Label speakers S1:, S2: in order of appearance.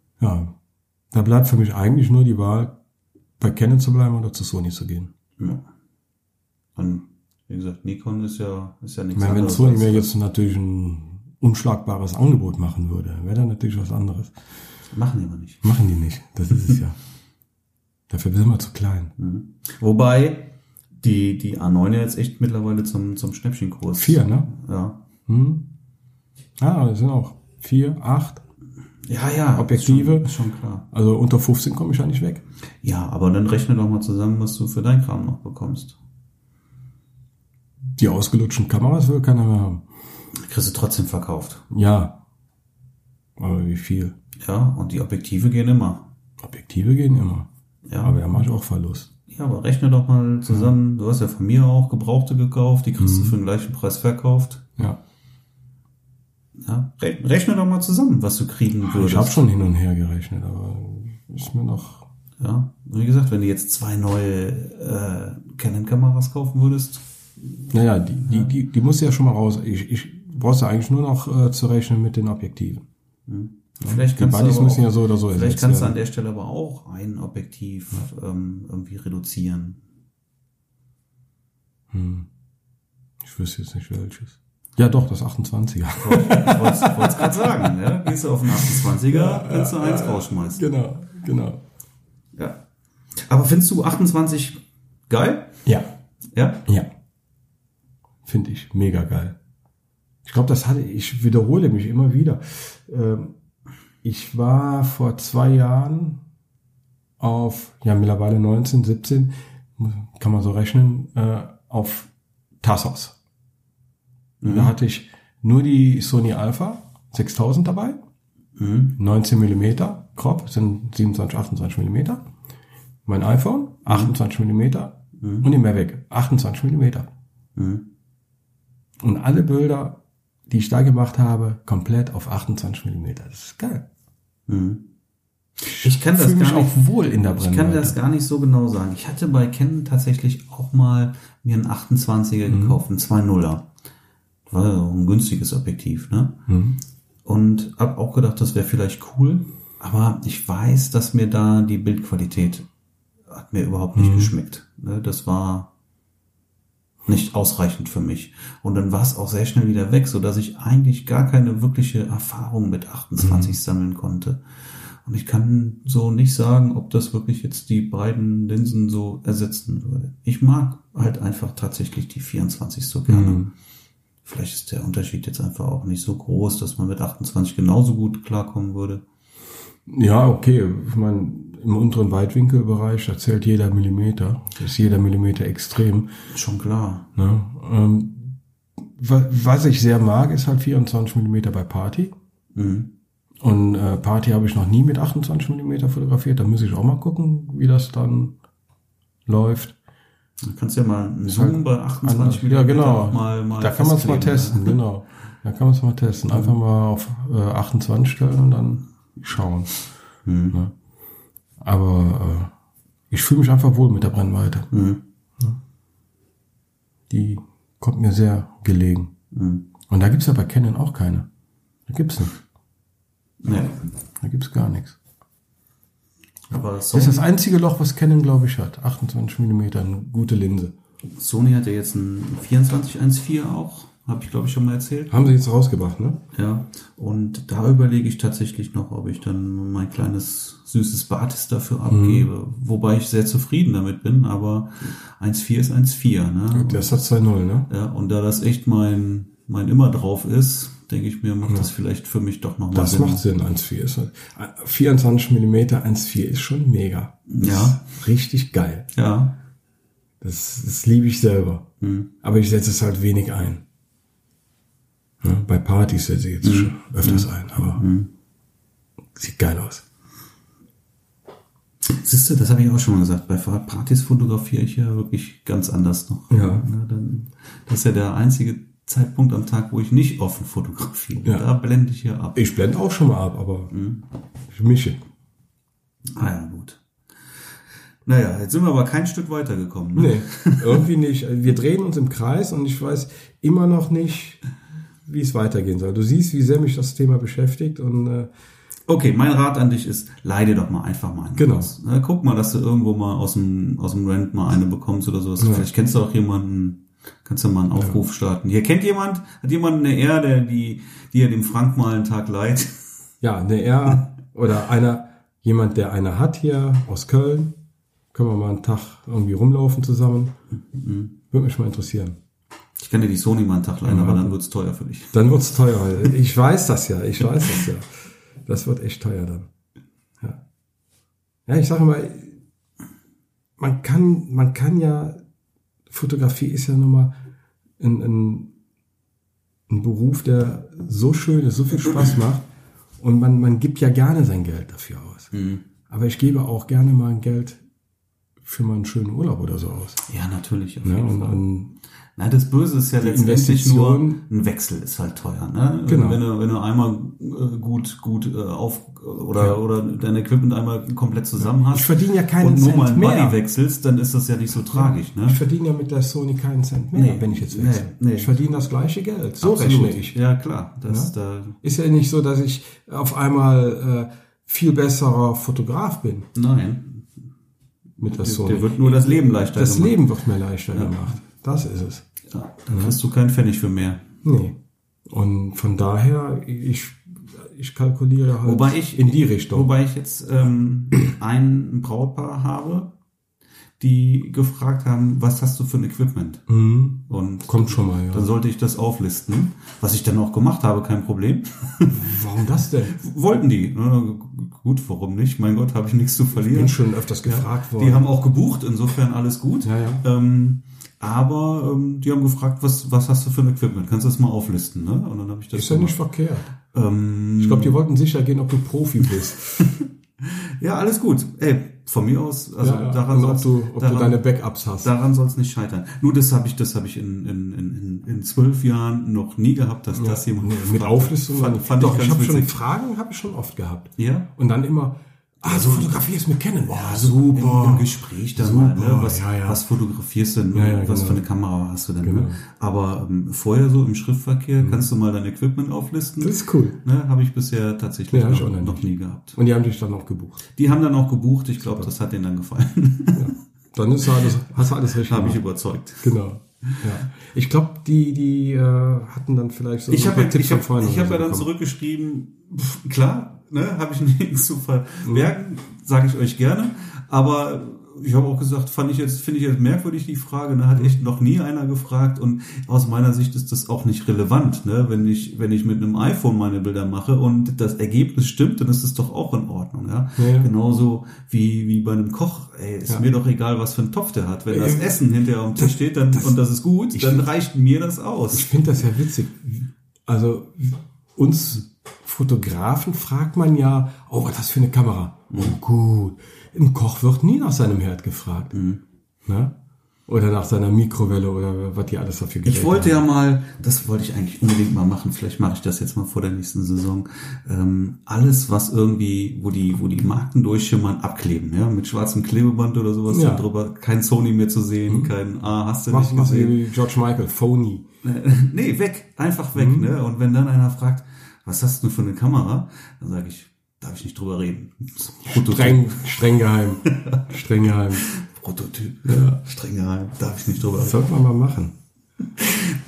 S1: Ja, da bleibt für mich eigentlich nur die Wahl, bei Canon zu bleiben oder zu Sony zu gehen.
S2: Ja. Und wie gesagt, Nikon ist ja, ist ja
S1: Ich
S2: nichts
S1: meine, wenn
S2: anderes.
S1: Sony
S2: als-
S1: mir jetzt natürlich ein unschlagbares Angebot machen würde, wäre dann natürlich was anderes.
S2: Machen die aber nicht.
S1: Machen die nicht, das ist es ja. Dafür sind wir zu klein.
S2: Mhm. Wobei die, die A9 ja jetzt echt mittlerweile zum, zum Schnäppchenkurs.
S1: Vier, ne?
S2: Ja.
S1: Hm? Ah, das sind auch vier, acht.
S2: Ja, ja.
S1: Objektive.
S2: Ist schon, ist schon klar.
S1: Also unter 15 komme ich ja nicht weg.
S2: Ja, aber dann rechne doch mal zusammen, was du für dein Kram noch bekommst.
S1: Die ausgelutschten Kameras will keiner mehr haben.
S2: Kriegst du trotzdem verkauft.
S1: Ja. Aber wie viel?
S2: Ja, und die Objektive gehen immer.
S1: Objektive gehen immer.
S2: Ja.
S1: Aber da mache ich auch Verlust.
S2: Ja, aber rechne doch mal zusammen. Du hast ja von mir auch Gebrauchte gekauft, die
S1: Mhm.
S2: kriegst du für den gleichen Preis verkauft.
S1: Ja.
S2: Ja, re rechne doch mal zusammen, was du kriegen würdest.
S1: Also Ich habe schon hin und her gerechnet, aber ist mir noch.
S2: Ja, wie gesagt, wenn du jetzt zwei neue äh, Canon-Kameras kaufen würdest,
S1: Naja, die, die, die, die muss ja schon mal raus. Ich, ich brauchst ja eigentlich nur noch äh, zu rechnen mit den Objektiven.
S2: vielleicht
S1: Die
S2: kannst du
S1: Buddies
S2: aber
S1: müssen
S2: auch,
S1: ja so oder so
S2: vielleicht
S1: ersetzt
S2: kannst du an
S1: werden.
S2: der Stelle aber auch ein Objektiv ähm, irgendwie reduzieren.
S1: Hm. Ich wüsste jetzt nicht welches. Ja, doch, das 28er.
S2: Ich wollte es gerade sagen, ja? Gehst du auf einen 28er, kannst du eins rausschmeißen.
S1: genau, genau.
S2: Ja. Aber findest du 28 geil?
S1: Ja,
S2: Ja?
S1: ja. Finde ich mega geil. Ich glaube, das hatte ich wiederhole mich immer wieder. Ähm, ich war vor zwei Jahren auf, ja mittlerweile 19, 17, kann man so rechnen, äh, auf Tassos. Und Da hatte ich nur die Sony Alpha 6000 dabei,
S2: Mhm.
S1: 19 Millimeter Crop, sind 27, 28 Millimeter. Mein iPhone, 28 Millimeter
S2: Mhm.
S1: und die Mavic, 28 Millimeter.
S2: Mhm.
S1: Und alle Bilder, die ich da gemacht habe, komplett auf 28 Millimeter. Das ist geil.
S2: Mhm. Ich kann
S1: Ich
S2: das
S1: fühle mich
S2: gar nicht
S1: auch wohl in der
S2: Ich
S1: Brennweite.
S2: kann das gar nicht so genau sagen. Ich hatte bei Canon tatsächlich auch mal mir einen 28er gekauft, einen 2.0er. War ja auch ein günstiges Objektiv, ne?
S1: Mhm.
S2: Und hab auch gedacht, das wäre vielleicht cool. Aber ich weiß, dass mir da die Bildqualität hat mir überhaupt nicht geschmeckt. Ne? Das war nicht ausreichend für mich. Und dann war es auch sehr schnell wieder weg, so dass ich eigentlich gar keine wirkliche Erfahrung mit 28 sammeln konnte. Und ich kann so nicht sagen, ob das wirklich jetzt die beiden Linsen so ersetzen würde. Ich mag halt einfach tatsächlich die 24 so gerne.
S1: Mhm.
S2: Vielleicht ist der Unterschied jetzt einfach auch nicht so groß, dass man mit 28 genauso gut klarkommen würde.
S1: Ja, okay. Ich meine, im unteren Weitwinkelbereich, da zählt jeder Millimeter. Da ist jeder Millimeter extrem.
S2: Schon klar.
S1: Ne? Ähm, wa- was ich sehr mag, ist halt 24 Millimeter bei Party.
S2: Mhm.
S1: Und äh, Party habe ich noch nie mit 28 Millimeter fotografiert. Da muss ich auch mal gucken, wie das dann läuft.
S2: Dann kannst du ja mal einen Zoom bei 28
S1: halt Ja,
S2: Millimeter
S1: genau.
S2: auch mal, mal
S1: da kann man es mal
S2: festkleben, ne?
S1: testen,
S2: Mhm.
S1: genau. Da kann man es mal testen. Einfach mal auf äh, 28 stellen und dann schauen.
S2: Mhm.
S1: Ne? Aber äh, ich fühle mich einfach wohl mit der Brennweite. Ne?
S2: Mhm.
S1: Die kommt mir sehr gelegen.
S2: Mhm.
S1: Und da gibt's ja bei Canon auch keine. Da gibt's nichts.
S2: Ja.
S1: Da gibt's gar nichts.
S2: Aber Sony,
S1: Das ist das einzige Loch, was Canon, glaube ich, hat. 28 mm, eine gute Linse.
S2: Sony hat ja jetzt ein 2414 auch. Habe ich, glaube ich, schon mal erzählt.
S1: Haben sie jetzt rausgebracht, ne?
S2: Ja. Und da überlege ich tatsächlich noch, ob ich dann mein kleines süßes Batis dafür abgebe.
S1: Mhm.
S2: Wobei ich sehr zufrieden damit bin, aber 1.4 ist 1.4. Ne?
S1: Das hat 2.0, ne?
S2: Ja, und da das echt mein, mein immer drauf ist, denke ich mir, macht das vielleicht für mich doch nochmal
S1: Das
S2: Sinn.
S1: macht Sinn, 1.4. ist- äh, 24 mm 1.4 ist schon mega.
S2: Ja.
S1: Ist richtig geil.
S2: Ja.
S1: Das, das liebe ich selber. Aber ich setze es halt wenig ein. Ne? Bei Partys setze ich jetzt schon öfters ein, aber sieht geil aus.
S2: Siehst du, das habe ich auch schon mal gesagt. Bei Partys fotografiere ich ja wirklich ganz anders noch.
S1: Ja.
S2: Na, dann, das ist ja der einzige Zeitpunkt am Tag, wo ich nicht offen fotografiere.
S1: Ja.
S2: Da blende ich ja ab.
S1: Ich blende auch schon mal ab, aber ich mische.
S2: Ah ja, gut. Naja, jetzt sind wir aber kein Stück weitergekommen. Ne?
S1: Nee, irgendwie nicht. Wir drehen uns im Kreis und ich weiß immer noch nicht, wie es weitergehen soll. Du siehst, wie sehr mich das Thema beschäftigt und äh,
S2: Okay, mein Rat an dich ist, leide doch mal einfach mal einen
S1: Genau.
S2: aus. Na, guck mal, dass du irgendwo mal aus dem, aus dem Rent mal eine bekommst oder sowas. Vielleicht kennst du auch jemanden, kannst du mal einen Aufruf starten. Hier kennt jemand, hat jemand eine Erde, die, die er dem Frank mal einen Tag leiht.
S1: ja, eine R oder einer, jemand, der eine hat hier aus Köln, können wir mal einen Tag irgendwie rumlaufen zusammen. Würde mich mal interessieren.
S2: Ich kann dir die Sony mal einen Tag leihen, aber dann wird's teuer für dich.
S1: Dann wird's teuer. Ich weiß das ja, ich weiß das ja. Das wird echt teuer dann. Ja, ja ich sage mal, man kann, man kann ja, Fotografie ist ja nun mal ein, ein, ein Beruf, der so schön ist, so viel Spaß macht und man, man gibt ja gerne sein Geld dafür aus. Aber ich gebe auch gerne mal ein Geld für mal einen schönen Urlaub oder so aus.
S2: Ja, natürlich. Auf
S1: Ja,
S2: jeden
S1: und,
S2: Fall.
S1: und
S2: Na, das Böse ist ja letztendlich nur
S1: Investition-
S2: ein Wechsel ist halt teuer, ne?
S1: Genau.
S2: Wenn du, wenn du einmal äh, gut, gut äh, auf oder, oder dein Equipment einmal komplett zusammen hast.
S1: Ich verdiene ja keinen
S2: Und nur
S1: Cent
S2: mal ein
S1: mehr.
S2: Buddy wechselst, dann ist das ja nicht so tragisch, ne?
S1: Ich verdiene ja mit der Sony keinen Cent mehr,
S2: Nee,
S1: wenn ich jetzt
S2: nee,
S1: wechsle.
S2: nee.
S1: Ich verdiene das gleiche Geld. So
S2: Absolut.
S1: rechne ich.
S2: Ja, klar. Das, Da,
S1: Ist ja nicht so, dass ich auf einmal äh, viel besserer Fotograf bin
S2: nein.
S1: mit der
S2: Dir,
S1: Sony.
S2: dir wird nur das Leben leichter
S1: das
S2: gemacht.
S1: Leben wird mir leichter gemacht. Das ist es.
S2: Ja, da kriegst du keinen Pfennig für mehr.
S1: Nee. Und von daher, ich, ich kalkuliere halt
S2: Wobei ich-
S1: in die Richtung.
S2: Wobei ich jetzt ähm, ein Brautpaar habe, die gefragt haben, was hast du für ein Equipment?
S1: Mhm.
S2: Und
S1: Kommt schon mal,
S2: Dann
S1: ja.
S2: sollte ich das auflisten, was ich dann auch gemacht habe, kein Problem.
S1: Warum das denn?
S2: Wollten die. Na, Gut, warum nicht? Mein Gott, habe ich nichts zu
S1: Ich bin
S2: verlieren.
S1: schon öfters gefragt worden.
S2: Die haben auch gebucht, insofern alles gut.
S1: Ja, ja.
S2: Ähm, aber ähm, die haben gefragt, was, was hast du für ein Equipment? Kannst du das mal auflisten? Ne? Und dann habe ich das
S1: ist ja nicht
S2: gemacht.
S1: verkehrt.
S2: ähm,
S1: Ich glaube, die wollten sicher gehen, ob du Profi bist.
S2: Ja, alles gut. Ey, von mir aus, also
S1: Ja, ja.
S2: daran
S1: und ob
S2: soll's-
S1: du, ob
S2: daran-
S1: du deine Backups hast.
S2: Daran soll es nicht scheitern. Nur das habe ich, das habe ich in, in, in, in- in zwölf Jahren noch nie gehabt, dass das jemand
S1: Nee, mit Auflistung
S2: fand, fand
S1: Doch,
S2: ich
S1: ich,
S2: ganz
S1: habe schon
S2: witzig.
S1: Fragen habe ich schon oft gehabt.
S2: Ja?
S1: Und dann immer, ah, so fotografierst mit Canon. Wow,
S2: Ja, super. Also Im, im Gespräch dann mal, ne?
S1: Super,
S2: was,
S1: ja, ja.
S2: was fotografierst du denn,
S1: Ja, ja,
S2: was
S1: genau.
S2: für eine Kamera hast du denn. Ne? Aber ähm, vorher so im Schriftverkehr kannst du mal dein Equipment auflisten.
S1: Mhm. Das ist cool.
S2: Ne? Habe ich bisher tatsächlich
S1: Ja, hab ich
S2: noch,
S1: auch noch
S2: noch nie gehabt.
S1: Und die haben dich dann auch gebucht.
S2: Die haben dann auch gebucht, ich glaube, das hat denen dann gefallen.
S1: Dann ist alles, hast du alles richtig
S2: habe ich
S1: gemacht.
S2: überzeugt.
S1: Genau. Ja. Ich glaube, die, die äh, hatten dann vielleicht so
S2: Ich
S1: ein
S2: habe
S1: paar
S2: ja, ich hab,
S1: Freunden
S2: ich hab
S1: oder
S2: ja
S1: so
S2: dann
S1: bekommen.
S2: zurückgeschrieben, pff, klar, ne, habe ich nichts zu verbergen, sage ich euch gerne. Aber ich habe auch gesagt, fand ich jetzt, finde ich jetzt merkwürdig die Frage, ne, hat echt noch nie einer gefragt und aus meiner Sicht ist das auch nicht relevant, ne, wenn ich wenn ich mit einem iPhone meine Bilder mache und das Ergebnis stimmt, dann ist es doch auch in Ordnung, ja.
S1: Ja, ja.
S2: Genauso wie wie bei einem Koch, ey, ist
S1: Ja.
S2: mir doch egal, was für einen Topf der hat, wenn das
S1: Ja.
S2: Essen hinterher am Tisch steht, dann und das ist gut, dann reicht mir das aus.
S1: Ich finde das ja witzig. Also uns Fotografen fragt man ja, oh, was ist das für eine Kamera? Oh, gut. Ein Koch wird nie nach seinem Herd gefragt.
S2: Mhm.
S1: Ne? Oder nach seiner Mikrowelle oder was die alles dafür
S2: Ich wollte ja mal, das wollte ich eigentlich unbedingt mal machen, vielleicht mache ich das jetzt mal vor der nächsten Saison, ähm, alles, was irgendwie, wo die, wo die Marken durchschimmern, abkleben, ja, mit schwarzem Klebeband oder sowas
S1: Ja.
S2: da
S1: Mhm.
S2: drüber, kein Sony mehr zu sehen, kein, ah, hast du
S1: Was
S2: nicht
S1: machst du
S2: gesehen.
S1: wie George Michael? Phony.
S2: Nee, weg, einfach weg,
S1: Mhm.
S2: ne, und wenn dann einer fragt, was hast du denn für eine Kamera, dann sage ich, darf ich nicht drüber reden. Prototyp,
S1: Streng, streng geheim. streng geheim.
S2: Prototyp, ja. streng geheim, darf ich nicht drüber
S1: Das
S2: reden.
S1: sollte man mal machen.